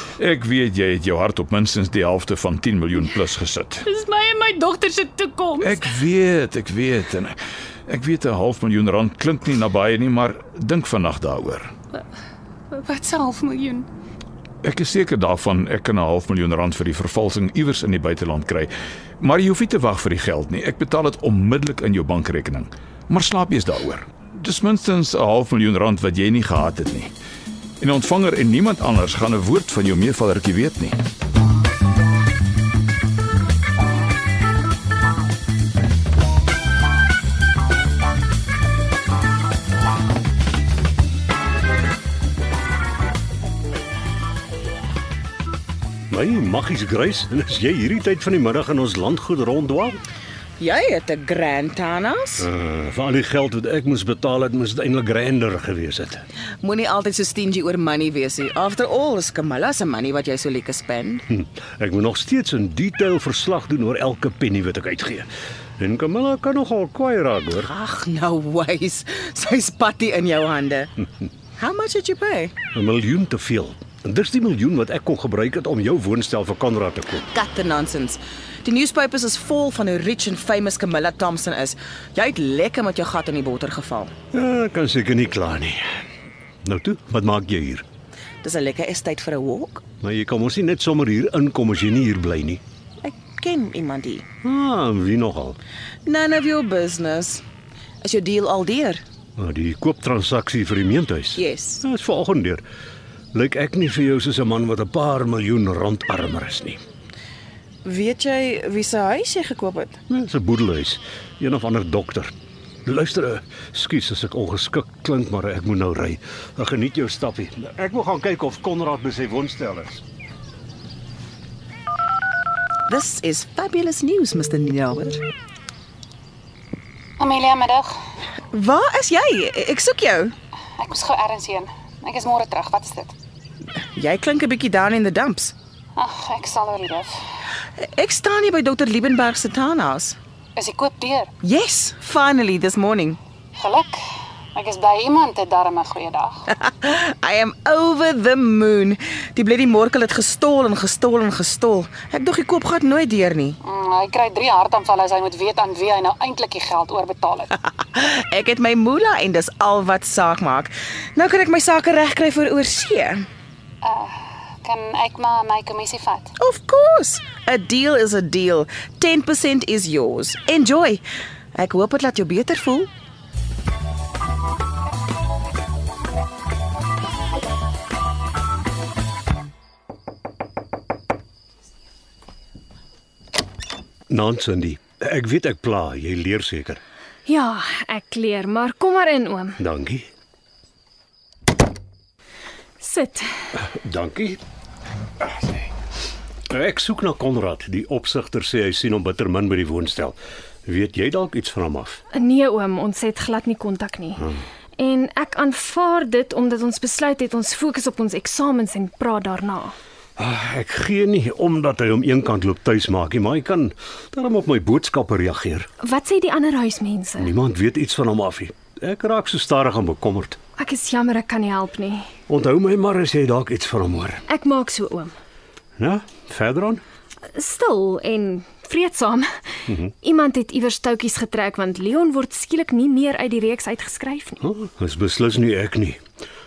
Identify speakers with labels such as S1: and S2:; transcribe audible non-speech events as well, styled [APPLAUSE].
S1: Ek weet jy het jou hart op minstens die helfte van 10 miljoen plus gesit.
S2: Dis my en my dogter se toekoms.
S1: Ek weet, ek weet en ek weet 'n half miljoen rand klink nie na baie nie, maar dink vannag daaroor.
S2: Wat se half miljoen?
S1: Ek is seker daarvan ek kan 'n half miljoen rand vir die vervalsing iewers in die buiteland kry. Maar jy hoef nie te wag vir die geld nie. Ek betaal dit onmiddellik in jou bankrekening. Maar slaap eers daaroor. Dis minstens 'n half miljoen rand wat jy nie gehad het nie. En ontvanger en niemand anders gaan 'n woord van jou meevallertjie weet nie.
S3: My maggies grys, en as jy hierdie tyd van die middag in ons landgoed ronddwaal, Jy het 'n grand tanas.
S4: Uh, vir al die geld wat ek moes betaal het, moes dit eintlik grander gewees het.
S3: Moenie altyd so stingy oor money wees nie. After all, is Camilla se money wat jy so lekker spend.
S4: Hm, ek moet nog steeds in detail verslag doen oor elke penny wat ek uitgee. En Camilla kan nogal kwaai raak hoor.
S3: Ag, no ways. [LAUGHS] Sy's patty in jou hande. How much did you pay?
S4: 'n Miljoen te veel. En dis die miljoen wat ek kon gebruik het om jou woonstel vir Konrad te koop.
S3: Cut the nonsense. Die newspapers is vol van hoe rich and famous Camilla Thompson is. Jy het lekker met jou gat in die botter geval.
S4: Ja, kan seker nie kla nie. Nou toe, wat maak jy hier?
S3: Dis 'n lekker estate vir 'n walk.
S4: Maar jy kan mos nie net sommer hier inkom as jy nie hier bly nie.
S3: Ek ken iemand hier.
S4: Ah, wie nogal?
S3: None of your business. Is jou deal al deur?
S4: Nou die kooptransaksie vir die meentuis.
S3: Yes.
S4: Dit is volgende deur. Lyk ek nie vir jou soos 'n man wat 'n paar miljoen rand armer is nie.
S3: Weet jy wie se huis jy gekoop het?
S4: Dis 'n boedelhuis, een of ander dokter. Luister, skuis as ek ongeskik klink, maar ek moet nou ry. Ek geniet jou stappie. Ek wil gaan kyk of Konrad by sy woonstel is.
S3: This is fabulous news, Mr. Nilbert.
S2: Amelia, middag.
S3: Waar is jy? Ek soek jou.
S2: Ek moes gou ergens heen. Ek is môre terug. Wat is dit?
S3: Jy klink 'n bietjie down in the dumps.
S2: Ag, ek sal oorleef.
S3: Ek staan hier by Dr. Liebenberg se townhouse.
S2: Is die koop deur?
S3: Yes, finally this morning.
S2: Geluk. Ek is bly iemand het darm 'n goeie dag. [LAUGHS]
S3: I am over the moon. Die bloody morkel het gestol en gestol en gestol. Ek dog die koop gaan nooit deur nie.
S2: Mm, hy kry 3 hartaanvalle as hy moet weet aan wie hy nou eintlik die geld oorbetaal het. [LAUGHS]
S3: Ek het my moola en dis al wat saak maak. Nou kan ek my sake regkry vir oorsee.
S2: Kan ek maar my kommissie vat?
S3: Of course. A deal is a deal. 10% is yours. Enjoy. Ek hoop dit laat jou beter voel.
S4: Nansindy, ek weet ek pla, jy leer seker.
S5: Ja, ek leer, maar kom maar in oom.
S4: Dankie.
S5: Sit.
S4: Dankie. Ek soek na Konrad. Die opsigter sê hy sien hom bitter min by die woonstel. Weet jy dalk iets van hom af?
S5: Nee oom, ons het glad nie kontak nie. Hmm. En ek aanvaar dit omdat ons besluit het ons fokus op ons eksamens en praat daarna.
S4: Ah, Ek gee nie omdat hy hom eenkant loop tuis maak nie, maar hy kan daarom op my boodskappe reageer.
S5: Wat sê die ander huismense?
S4: Niemand weet iets van hom af nie. Ek raak so stadig en bekommerd.
S5: Ek is jammer ek kan nie help nie.
S4: Onthou my maar as jy dalk iets van hom hoor.
S5: Ek maak so oom.
S4: Ja, verder aan.
S5: Stil en vreedsaam. Mm -hmm. Iemand het iewers touwtjies getrek want Leon word skielik nie meer uit die reeks uitgeskryf nie.
S4: Oh, dis beslis nie ek nie.